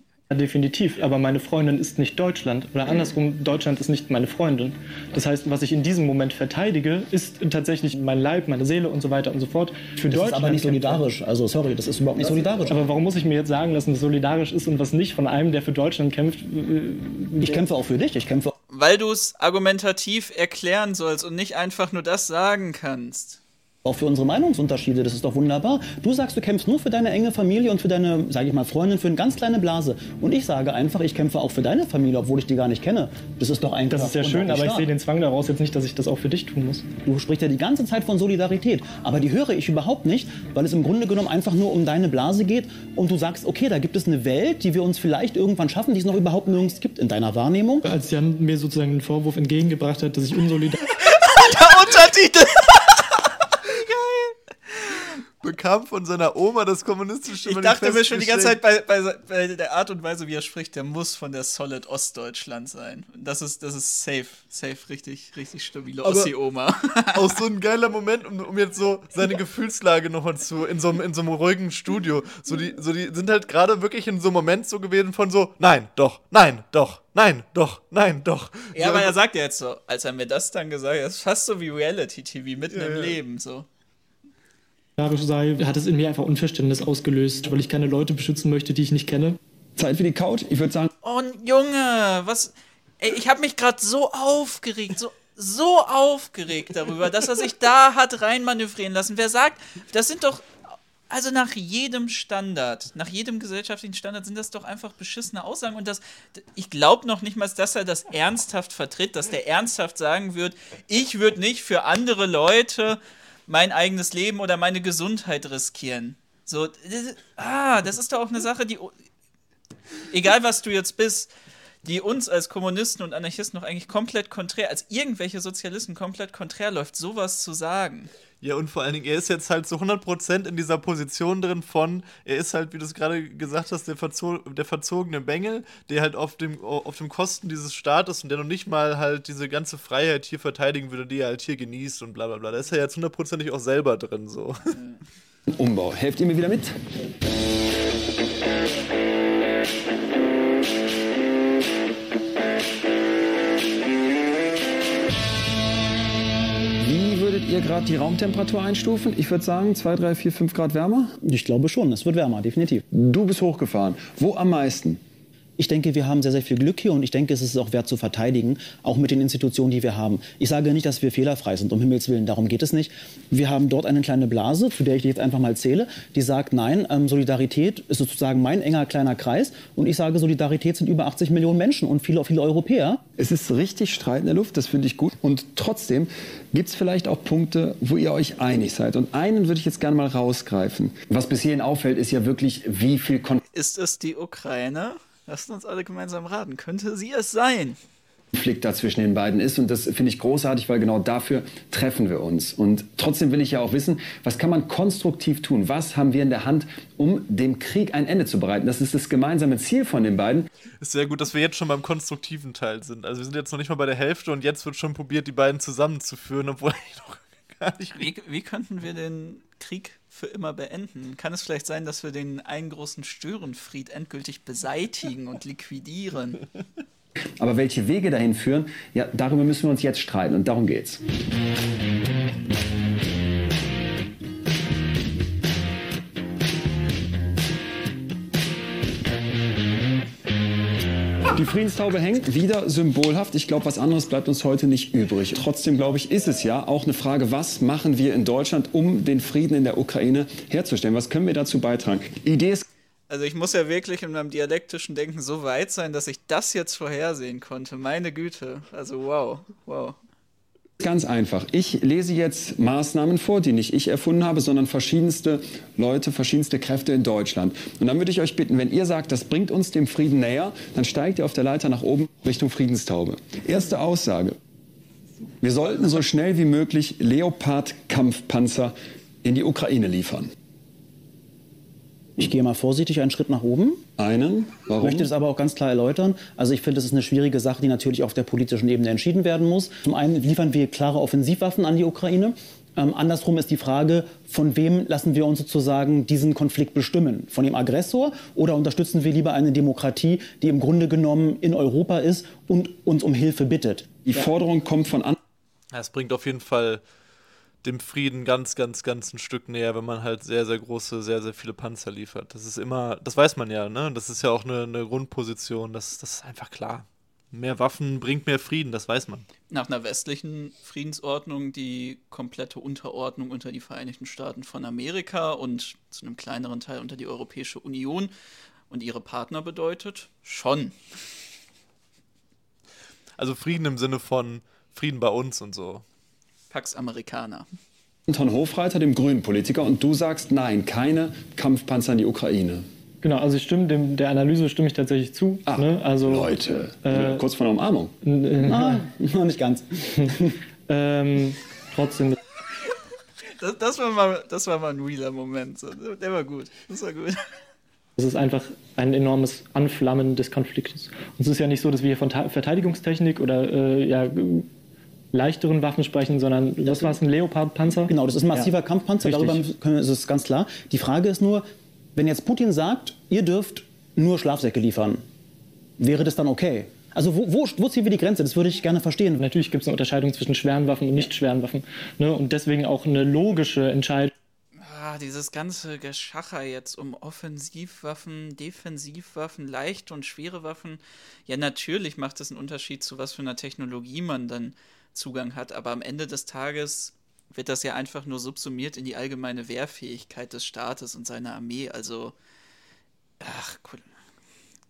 Definitiv, aber meine Freundin ist nicht Deutschland oder andersrum, Deutschland ist nicht meine Freundin. Das heißt, was ich in diesem Moment verteidige, ist tatsächlich mein Leib, meine Seele und so weiter und so fort. Für das Deutschland ist aber nicht solidarisch. Also sorry, das ist überhaupt nicht solidarisch. Aber warum muss ich mir jetzt sagen lassen, dass solidarisch ist und was nicht von einem, der für Deutschland kämpft? Ich kämpfe auch für dich. Ich kämpfe. Weil du es argumentativ erklären sollst und nicht einfach nur das sagen kannst auch für unsere Meinungsunterschiede. Das ist doch wunderbar. Du sagst, du kämpfst nur für deine enge Familie und für deine, sage ich mal, Freundin, für eine ganz kleine Blase. Und ich sage einfach, ich kämpfe auch für deine Familie, obwohl ich die gar nicht kenne. Das ist doch einfach. Das ist ja schön, aber ich sehe den Zwang daraus jetzt nicht, dass ich das auch für dich tun muss. Du sprichst ja die ganze Zeit von Solidarität, aber die höre ich überhaupt nicht, weil es im Grunde genommen einfach nur um deine Blase geht und du sagst, okay, da gibt es eine Welt, die wir uns vielleicht irgendwann schaffen, die es noch überhaupt nirgends gibt in deiner Wahrnehmung. Als Jan mir sozusagen den Vorwurf entgegengebracht hat, dass ich unsolidarisch. Der Untertitel! Bekam von seiner Oma das kommunistische Ich dachte mir schon die ganze Zeit bei, bei, bei, der Art und Weise, wie er spricht, der muss von der Solid Ostdeutschland sein. Das ist, das ist safe, safe, richtig, richtig stabile Ossi-Oma. auch so ein geiler Moment, um, um jetzt so seine Gefühlslage nochmal zu, in so, in so einem ruhigen Studio. So die, so die sind halt gerade wirklich in so einem Moment so gewesen von so, nein, doch, nein, doch, nein, doch, nein, doch. Ja, so, aber er sagt ja jetzt so, als er mir das dann gesagt hat, ist fast so wie Reality-TV mitten ja, im ja. Leben, so. Sei, hat es in mir einfach Unverständnis ausgelöst, weil ich keine Leute beschützen möchte, die ich nicht kenne. Zeit für die Couch. Ich würde sagen. Oh, Junge, was. Ey, ich habe mich gerade so aufgeregt, so, so aufgeregt darüber, dass er sich da hat reinmanövrieren lassen. Wer sagt, das sind doch. Also nach jedem Standard, nach jedem gesellschaftlichen Standard sind das doch einfach beschissene Aussagen. Und das, ich glaube noch nicht mal, dass er das ernsthaft vertritt, dass der ernsthaft sagen wird, ich würde nicht für andere Leute mein eigenes Leben oder meine Gesundheit riskieren. So, ah, das ist doch auch eine Sache, die, egal was du jetzt bist, die uns als Kommunisten und Anarchisten noch eigentlich komplett konträr, als irgendwelche Sozialisten komplett konträr läuft, sowas zu sagen. Ja, und vor allen Dingen, er ist jetzt halt so 100% in dieser Position drin von, er ist halt, wie du es gerade gesagt hast, der, verzo der verzogene Bengel, der halt auf dem, auf dem Kosten dieses Staates und der noch nicht mal halt diese ganze Freiheit hier verteidigen würde, die er halt hier genießt und bla bla bla. Da ist er jetzt hundertprozentig auch selber drin, so. Umbau. Helft ihr mir wieder mit? Würdet ihr gerade die Raumtemperatur einstufen? Ich würde sagen 2, 3, 4, 5 Grad wärmer? Ich glaube schon, es wird wärmer, definitiv. Du bist hochgefahren. Wo am meisten? Ich denke, wir haben sehr, sehr viel Glück hier und ich denke, es ist auch wert zu verteidigen, auch mit den Institutionen, die wir haben. Ich sage nicht, dass wir fehlerfrei sind, um Himmels Willen, darum geht es nicht. Wir haben dort eine kleine Blase, zu der ich jetzt einfach mal zähle, die sagt, nein, ähm, Solidarität ist sozusagen mein enger kleiner Kreis und ich sage, Solidarität sind über 80 Millionen Menschen und viele, viele Europäer. Es ist richtig Streit in der Luft, das finde ich gut und trotzdem gibt es vielleicht auch Punkte, wo ihr euch einig seid und einen würde ich jetzt gerne mal rausgreifen. Was bis hierhin auffällt, ist ja wirklich, wie viel... Kon ist es die Ukraine? Lasst uns alle gemeinsam raten. Könnte sie es sein? Konflikt da zwischen den beiden ist. Und das finde ich großartig, weil genau dafür treffen wir uns. Und trotzdem will ich ja auch wissen, was kann man konstruktiv tun? Was haben wir in der Hand, um dem Krieg ein Ende zu bereiten? Das ist das gemeinsame Ziel von den beiden. Ist sehr gut, dass wir jetzt schon beim konstruktiven Teil sind. Also wir sind jetzt noch nicht mal bei der Hälfte und jetzt wird schon probiert, die beiden zusammenzuführen, obwohl ich noch gar nicht. Wie, wie könnten wir den Krieg für immer beenden? Kann es vielleicht sein, dass wir den einen großen Störenfried endgültig beseitigen und liquidieren? Aber welche Wege dahin führen, ja, darüber müssen wir uns jetzt streiten und darum geht's. Die Friedenstaube hängt wieder symbolhaft. Ich glaube, was anderes bleibt uns heute nicht übrig. Trotzdem, glaube ich, ist es ja auch eine Frage, was machen wir in Deutschland, um den Frieden in der Ukraine herzustellen? Was können wir dazu beitragen? Idee ist also ich muss ja wirklich in meinem dialektischen Denken so weit sein, dass ich das jetzt vorhersehen konnte. Meine Güte. Also wow, wow. Ganz einfach. Ich lese jetzt Maßnahmen vor, die nicht ich erfunden habe, sondern verschiedenste Leute, verschiedenste Kräfte in Deutschland. Und dann würde ich euch bitten, wenn ihr sagt, das bringt uns dem Frieden näher, dann steigt ihr auf der Leiter nach oben Richtung Friedenstaube. Erste Aussage. Wir sollten so schnell wie möglich Leopard-Kampfpanzer in die Ukraine liefern. Ich gehe mal vorsichtig einen Schritt nach oben. Einen? Warum? Ich möchte das aber auch ganz klar erläutern. Also ich finde, das ist eine schwierige Sache, die natürlich auf der politischen Ebene entschieden werden muss. Zum einen liefern wir klare Offensivwaffen an die Ukraine. Ähm, andersrum ist die Frage, von wem lassen wir uns sozusagen diesen Konflikt bestimmen? Von dem Aggressor oder unterstützen wir lieber eine Demokratie, die im Grunde genommen in Europa ist und uns um Hilfe bittet? Die Forderung kommt von an. Es bringt auf jeden Fall dem Frieden ganz, ganz, ganz ein Stück näher, wenn man halt sehr, sehr große, sehr, sehr viele Panzer liefert. Das ist immer, das weiß man ja, ne? Das ist ja auch eine, eine Grundposition, das, das ist einfach klar. Mehr Waffen bringt mehr Frieden, das weiß man. Nach einer westlichen Friedensordnung die komplette Unterordnung unter die Vereinigten Staaten von Amerika und zu einem kleineren Teil unter die Europäische Union und ihre Partner bedeutet? Schon. Also Frieden im Sinne von Frieden bei uns und so. Pax Americana. Anton Hofreiter, dem grünen Politiker, und du sagst nein, keine Kampfpanzer in die Ukraine. Genau, also ich stimme dem, der Analyse stimme ich tatsächlich zu. Ah, ne? also, Leute, äh, kurz vor der Umarmung. Ah, noch nicht ganz. ähm, trotzdem. Das, das, war mal, das war mal ein realer Moment. Der war gut. Das war gut. Es ist einfach ein enormes Anflammen des Konfliktes. Und es ist ja nicht so, dass wir hier von Verteidigungstechnik oder äh, ja, leichteren Waffen sprechen, sondern was war es, ein Leopard-Panzer? Genau, das ist ein massiver ja. Kampfpanzer, Richtig. darüber können, ist es ganz klar. Die Frage ist nur, wenn jetzt Putin sagt, ihr dürft nur Schlafsäcke liefern, wäre das dann okay? Also wo, wo, wo ziehen wir die Grenze? Das würde ich gerne verstehen. Natürlich gibt es eine Unterscheidung zwischen schweren Waffen und nicht schweren Waffen. Ne? Und deswegen auch eine logische Entscheidung. Ah, dieses ganze Geschacher jetzt um Offensivwaffen, Defensivwaffen, leichte und schwere Waffen. Ja, natürlich macht es einen Unterschied, zu was für einer Technologie man dann Zugang hat, aber am Ende des Tages wird das ja einfach nur subsumiert in die allgemeine Wehrfähigkeit des Staates und seiner Armee. Also, ach, cool